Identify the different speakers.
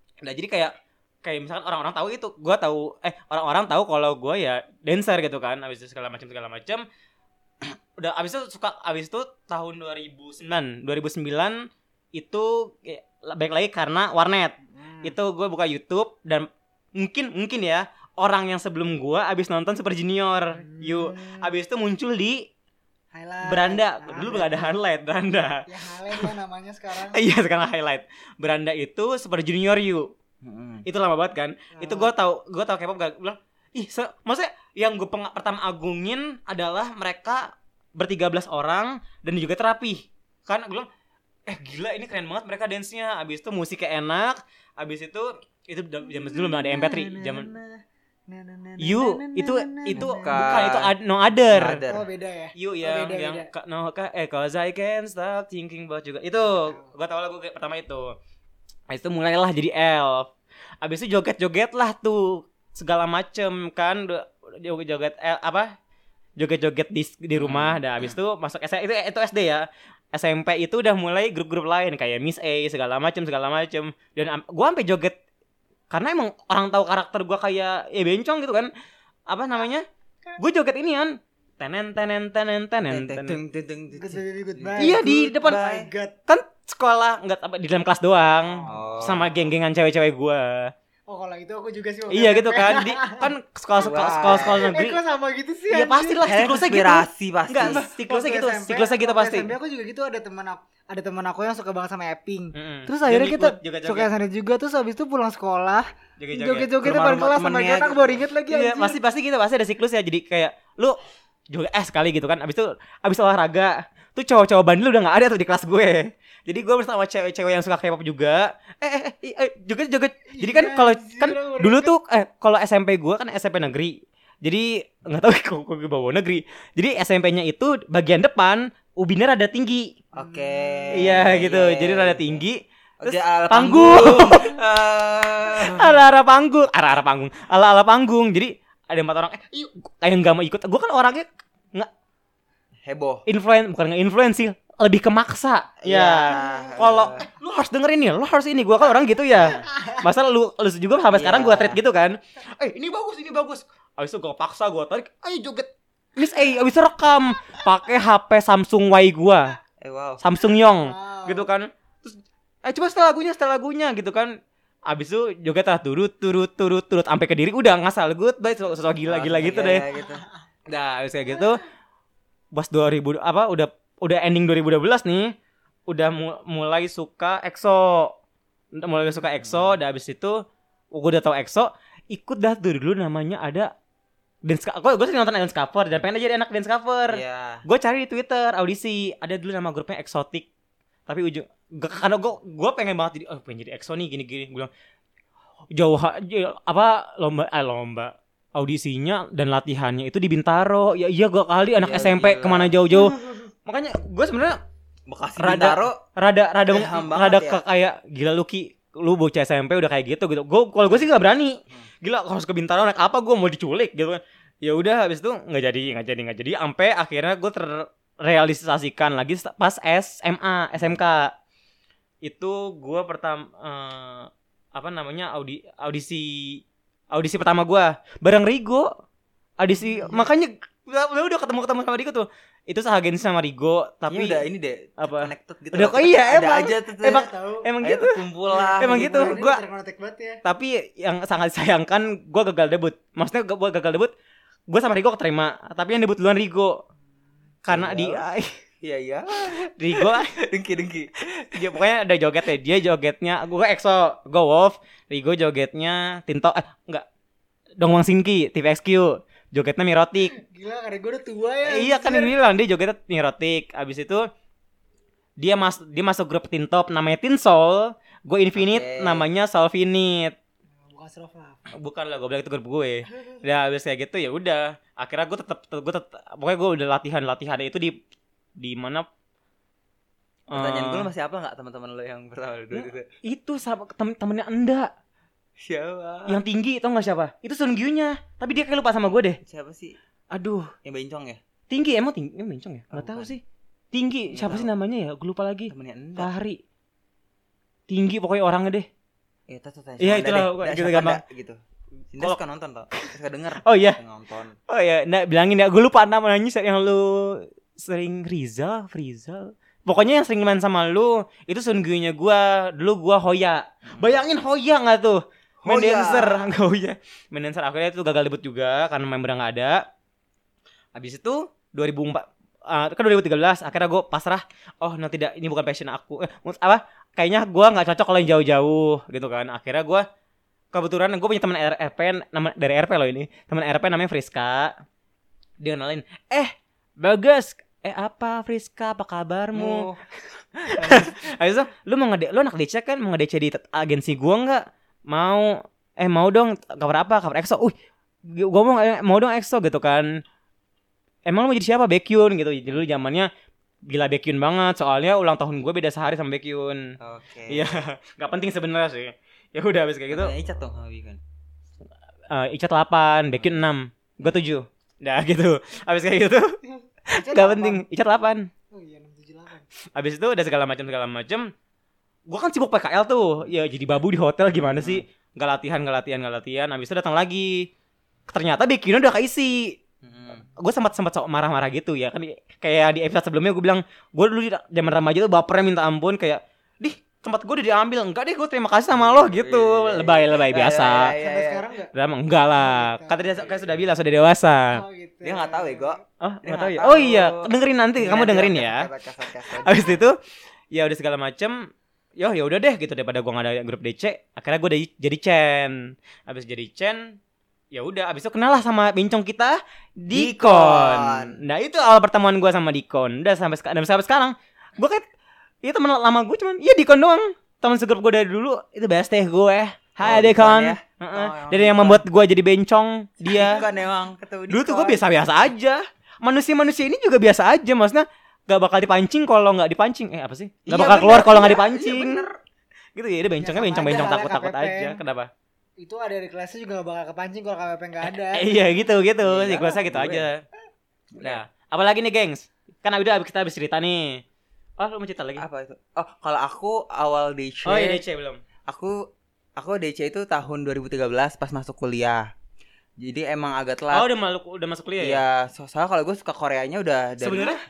Speaker 1: Nah, jadi kayak kayak misalkan orang-orang tahu itu, gua tahu eh orang-orang tahu kalau gua ya dancer gitu kan, habis itu segala macam segala macam. Udah habis itu suka habis itu tahun 2009, 2009 itu eh, baik lagi karena warnet
Speaker 2: Hmm.
Speaker 1: itu gue buka YouTube dan mungkin mungkin ya orang yang sebelum gue abis nonton Super Junior
Speaker 2: Hmm.
Speaker 1: yuk abis itu muncul di
Speaker 2: Highlight.
Speaker 1: beranda
Speaker 2: Nah,
Speaker 1: dulu nggak ada highlight beranda
Speaker 2: ya highlight lah namanya sekarang
Speaker 1: iya sekarang highlight beranda itu Super Junior yuk
Speaker 3: Mm-mm.
Speaker 1: itu lama banget kan itu gue tau gue tau K-pop gak bilang ih se- maksudnya yang gue peng- pertama agungin adalah mereka bertiga belas orang dan juga terapi kan gue bilang eh gila ini keren banget mereka dance-nya abis itu musiknya enak abis itu itu da- zaman dulu belum ada MP3 zaman you itu itu
Speaker 3: Bukan.
Speaker 1: bukan itu ad- no other
Speaker 3: Brother.
Speaker 2: Oh beda ya.
Speaker 1: You yang
Speaker 2: beda,
Speaker 1: yang
Speaker 2: beda.
Speaker 1: ka- no ka, eh cause I can't stop thinking about juga itu gua tau lagu kayak pertama itu Habis itu mulailah jadi elf Habis itu joget-joget lah tuh segala macem kan Udah- udah joget-joget el- apa joget-joget di di rumah
Speaker 2: Hmm.
Speaker 1: dah habis itu masuk S- itu itu SD ya SMP itu udah mulai grup-grup lain kayak Miss A segala macem segala macem dan am- gua sampai joget karena emang orang tahu karakter gua kayak ya bencong gitu kan apa namanya gue joget ini kan tenen tenen tenen tenen tenen
Speaker 3: Teng, teng, teng, teng,
Speaker 2: Good
Speaker 3: teng.
Speaker 2: baby, goodbye.
Speaker 1: Iya, di depan.
Speaker 2: Goodbye, God.
Speaker 1: kan sekolah nggak apa di dalam kelas doang
Speaker 3: Oh.
Speaker 1: sama geng-gengan cewek-cewek gue
Speaker 2: Oh kalau itu aku juga sih. waktu
Speaker 1: iya gitu
Speaker 2: SMP.
Speaker 1: kan di kan sekolah sekolah sekolah sekolah negeri
Speaker 2: Eh kok sama gitu sih?
Speaker 1: Iya,
Speaker 2: anjing?
Speaker 1: pasti lah.
Speaker 3: Kayaknya
Speaker 1: Siklusnya gitu.
Speaker 3: konspirasi pasti.
Speaker 1: enggak
Speaker 2: Waktu
Speaker 1: siklusnya gitu
Speaker 2: SMP,
Speaker 1: siklusnya gitu
Speaker 2: waktu
Speaker 1: pasti
Speaker 2: SMP aku juga gitu ada teman aku ada teman aku yang suka banget sama Epping.
Speaker 1: Mm-mm.
Speaker 2: Terus
Speaker 1: Dia
Speaker 2: akhirnya
Speaker 1: ngikut,
Speaker 2: kita
Speaker 1: joget-joget,
Speaker 2: suka sana juga terus habis itu pulang sekolah
Speaker 1: joget-joget.
Speaker 2: joget-joget
Speaker 3: Ke
Speaker 2: depan
Speaker 3: rumah-rumah
Speaker 2: kelas sama
Speaker 3: temennya
Speaker 2: kita aku
Speaker 3: gitu.
Speaker 2: baru inget lagi
Speaker 1: Iya,
Speaker 2: anjing.
Speaker 1: pasti pasti gitu, pasti ada siklus ya. Jadi kayak lu juga eh sekali gitu kan. Abis itu abis olahraga, tuh cowok-cowok bandel udah nggak ada tuh di kelas gue. Jadi gue bersama cewek-cewek yang suka K-pop juga. Eh, eh, eh, eh juga juga. Jadi kan
Speaker 2: Iya,
Speaker 1: kalau
Speaker 2: anjing,
Speaker 1: kan
Speaker 2: orang
Speaker 1: dulu
Speaker 2: mereka.
Speaker 1: tuh eh kalau SMP gue kan SMP negeri. Jadi nggak tahu kok kok gue bawa negeri. Jadi SMP-nya itu bagian depan ubinnya rada tinggi.
Speaker 3: Oke.
Speaker 1: Iya gitu. Jadi rada tinggi.
Speaker 3: Terus
Speaker 1: Terus
Speaker 3: panggung.
Speaker 1: panggung.
Speaker 3: Eh,
Speaker 1: ala-ala panggung, ala-ala panggung, ala-ala panggung. Jadi ada empat orang, eh, yuk, kayak nggak mau ikut. Gue kan orangnya
Speaker 3: heboh. Iya.
Speaker 1: influen, bukan nggak influence sih, lebih kemaksa. Ya. Kalau eh, lu harus dengerin nih, lu harus ini. Gue kan orang gitu ya. Masa lu lu juga sampai sekarang
Speaker 3: Iya.
Speaker 1: gue treat gitu kan? Eh ini bagus, ini bagus. Abis itu gue paksa, gue tarik, ayo joget. Miss A, abis itu rekam pakai HP Samsung Y gue,
Speaker 3: eh wow.
Speaker 1: Samsung Yong
Speaker 2: Wow.
Speaker 1: gitu kan terus eh coba setel lagunya setel lagunya gitu kan abis itu joget lah turut turut turut turut sampai ke diri udah ngasal good bye sesuatu sesuatu gila gila gitu
Speaker 3: Iya,
Speaker 1: deh
Speaker 3: iya, gitu.
Speaker 1: nah abis kayak gitu pas 2000 apa udah udah ending 2012 nih udah mu- mulai suka EXO udah mulai suka EXO udah abis itu gue udah tau EXO ikut dah tuh dulu namanya ada dance gue gue sering nonton dance cover dan pengen aja jadi anak dance cover
Speaker 3: Iya.
Speaker 1: gue cari di Twitter audisi ada dulu nama grupnya Exotic tapi ujung gak, karena gue gue pengen banget jadi oh pengen jadi EXO nih gini gini gue bilang jauh ha- j- apa lomba eh, lomba audisinya dan latihannya itu di Bintaro ya iya gue kali anak
Speaker 3: Ya,
Speaker 1: SMP
Speaker 3: gila.
Speaker 1: kemana jauh-jauh makanya gue sebenarnya
Speaker 3: Bekasi
Speaker 1: Rada-
Speaker 3: Bintaro.
Speaker 1: rada rada
Speaker 3: Eh, ham banget
Speaker 1: rada
Speaker 3: ya.
Speaker 1: ke kayak gila lu ki lu bocah SMP udah kayak gitu gitu gue kalau gue sih nggak berani
Speaker 3: Hmm.
Speaker 1: gila harus ke Bintaro naik apa gue mau diculik gitu kan ya udah habis itu nggak jadi nggak jadi nggak jadi sampai akhirnya gue terrealisasikan lagi st- pas SMA SMK itu gue pertama eh, apa namanya audi audisi audisi pertama gue bareng Rigo audisi
Speaker 3: Hmm.
Speaker 1: makanya udah udah ketemu ketemu sama Rigo tuh itu seagensi sama Rigo tapi
Speaker 3: Tapi Iya, udah ini deh.
Speaker 1: apa
Speaker 3: Connected gitu.
Speaker 1: Udah,
Speaker 3: loh.
Speaker 1: kok iya,
Speaker 3: Ada
Speaker 1: emang.
Speaker 3: aja tuh. tuh.
Speaker 1: Emang-
Speaker 2: tahu.
Speaker 1: emang
Speaker 3: Ayo
Speaker 1: gitu
Speaker 3: tuh
Speaker 2: Iya,
Speaker 3: kumpulan.
Speaker 1: Emang gitu,
Speaker 2: Ini
Speaker 1: gua-
Speaker 2: terkonek banget ya.
Speaker 1: tapi yang sangat disayangkan gue gagal debut maksudnya gue gagal debut gue sama Rigo keterima tapi yang debut duluan Rigo karena di
Speaker 3: Iya iya.
Speaker 1: Rigo
Speaker 3: Dengki dengki.
Speaker 1: dia pokoknya ada joget ya dia jogetnya gue EXO gue Wolf Rigo jogetnya Tinto eh enggak Dongwang Sinki TVXQ jogetnya Mirotic
Speaker 2: Gila karena gue udah tua ya.
Speaker 3: Eh,
Speaker 1: iya kan
Speaker 2: anjir.
Speaker 1: ini bilang dia jogetnya neurotik abis itu dia mas dia masuk grup tin top namanya tin soul gue infinite
Speaker 3: Oke.
Speaker 1: namanya solvinite
Speaker 2: Bukan Asrof lah.
Speaker 1: bukan lah gue bilang itu grup gue udah abis kayak gitu ya udah akhirnya gue tetap gue tetap pokoknya gue udah latihan latihan itu di di mana
Speaker 3: Pertanyaan gue
Speaker 1: eh,
Speaker 3: lu masih apa nggak teman-teman lo yang pertama dulu
Speaker 1: Hmm.
Speaker 3: itu?
Speaker 1: itu sama temen temennya enda
Speaker 3: Siapa?
Speaker 1: yang tinggi tau nggak siapa itu Sun nya tapi dia kayak lupa sama gue deh
Speaker 3: Siapa sih?
Speaker 1: aduh
Speaker 3: Yang bencong ya?
Speaker 1: tinggi emang tinggi emang bencong ya nggak
Speaker 3: Bukan.
Speaker 1: tahu sih tinggi
Speaker 3: Nggak
Speaker 1: siapa sih
Speaker 3: tahu.
Speaker 1: namanya ya gue lupa lagi
Speaker 3: Temennya Enda.
Speaker 1: Fahri tinggi pokoknya orangnya deh
Speaker 3: Iya, tuh tuh.
Speaker 1: Iya, itulah, pokoknya gitu, gampang.
Speaker 3: Gitu. Sinda
Speaker 1: Kalau-
Speaker 3: suka nonton tau. Suka denger.
Speaker 1: oh iya
Speaker 3: Suka nonton.
Speaker 1: oh iya nah, bilangin ya gue lupa namanya siapa yang lu sering Rizal Rizal pokoknya yang sering main sama lu itu sungguhnya gue dulu gue Hoya
Speaker 3: Hmm.
Speaker 1: bayangin Hoya nggak tuh main
Speaker 3: Hoya.
Speaker 1: dancer nggak Hoya main dancer akhirnya itu gagal debut juga karena membernya nggak ada habis itu 2004 eh, kan 2013 akhirnya gue pasrah oh no tidak ini bukan passion aku eh, maksud- apa kayaknya gue nggak cocok kalau yang jauh-jauh gitu kan akhirnya gue kebetulan gue punya teman RP nama dari RP loh ini teman RP namanya Friska dia kenalin eh bagus eh apa Friska apa kabarmu
Speaker 3: Mu.
Speaker 1: Habis itu lu mau ngede lu anak DC kan mau ngedece di tet- agensi gua nggak mau eh mau dong cover apa cover EXO uh gua mau eh, mau dong EXO gitu kan emang lu mau jadi siapa Baekhyun gitu jadi dulu zamannya gila Baekhyun banget soalnya ulang tahun gue beda sehari sama Baekhyun
Speaker 3: Oke.
Speaker 1: iya nggak penting sebenarnya sih ya udah habis kayak gitu
Speaker 3: Katanya Icat dong Hawi kan.
Speaker 1: eh Ica 8 Baekhyun 6 gue 7 nah gitu habis kayak gitu nggak penting Ica 8
Speaker 2: Oh iya, 678.
Speaker 1: Abis itu udah segala macam segala macam. Gua kan sibuk PKL tuh. Ya jadi babu di hotel gimana sih?
Speaker 3: Hmm.
Speaker 1: Gak latihan, gak latihan, gak latihan. Abis itu datang lagi. Ternyata bikinnya udah keisi.
Speaker 3: Hmm.
Speaker 1: Gue sempat sempat sok marah-marah gitu ya kan kayak di episode sebelumnya gue bilang gue dulu di zaman remaja tuh bapernya minta ampun kayak dih tempat gue udah diambil enggak deh gue terima kasih sama lo gitu
Speaker 3: Iya, iya,
Speaker 1: lebay lebay
Speaker 3: iya,
Speaker 1: biasa
Speaker 3: iya, iya,
Speaker 2: Sampai
Speaker 3: iya.
Speaker 2: sekarang enggak?
Speaker 1: drama enggak lah kata dia kayak sudah bilang sudah dewasa
Speaker 2: Oh gitu.
Speaker 3: Dia nggak tahu iya. ya, Go.
Speaker 1: oh
Speaker 3: Dia
Speaker 1: nggak tahu ya
Speaker 3: nggak
Speaker 1: oh iya
Speaker 3: tahu.
Speaker 1: dengerin nanti kamu dengerin ya Abis itu ya udah segala macem Yo ya udah deh gitu daripada gua nggak ada grup DC, akhirnya gua jadi, jadi Chen. Abis jadi Chen, ya udah abis itu kenal lah sama bencong kita Dikon.
Speaker 3: Dikon.
Speaker 1: Nah itu awal pertemuan gua sama Dikon. Udah sampai sekarang sampai sekarang gua kayak ya teman lama gua cuman iya Dikon doang. Teman segrup gua dari dulu itu best deh gue. Hai
Speaker 3: Oh,
Speaker 1: Dikon.
Speaker 3: Dikon ya.
Speaker 1: Heeh.
Speaker 3: Oh,
Speaker 1: dari yang
Speaker 3: Dikon.
Speaker 1: membuat gua jadi bencong dia.
Speaker 3: Bukan emang ketemu
Speaker 1: Dulu tuh gue
Speaker 3: Dikon.
Speaker 1: biasa-biasa aja. Manusia-manusia ini juga biasa aja, maksudnya gak bakal dipancing kalau nggak dipancing. Eh apa sih? Gak
Speaker 3: Iya,
Speaker 1: bakal
Speaker 3: bener,
Speaker 1: keluar kalau
Speaker 3: iya,
Speaker 1: nggak
Speaker 3: iya,
Speaker 1: dipancing.
Speaker 3: bener. Iya,
Speaker 1: gitu ya, dia bencongnya
Speaker 2: sama
Speaker 1: bencong-bencong
Speaker 2: aja,
Speaker 1: takut-takut
Speaker 2: KPP.
Speaker 1: aja. Kenapa?
Speaker 2: Itu ada di kelasnya juga gak bakal kepancing kalau KWP enggak ada.
Speaker 1: Eh, iya gitu gitu,
Speaker 3: Iya,
Speaker 1: siklusnya gitu
Speaker 3: gue.
Speaker 1: aja. Nah, apalagi nih, gengs? Kan udah abis- kita habis cerita nih. Oh, lu mau cerita lagi?
Speaker 3: apa itu? Oh, kalau aku awal DC,
Speaker 1: Oh, iya DC belum.
Speaker 3: aku aku DC itu tahun 2013 pas masuk kuliah. Jadi emang agak
Speaker 1: Oh,
Speaker 3: telat.
Speaker 1: udah maluk udah masuk kuliah ya?
Speaker 3: Iya, so- soalnya kalau gue suka Koreanya udah dari
Speaker 1: Sebenarnya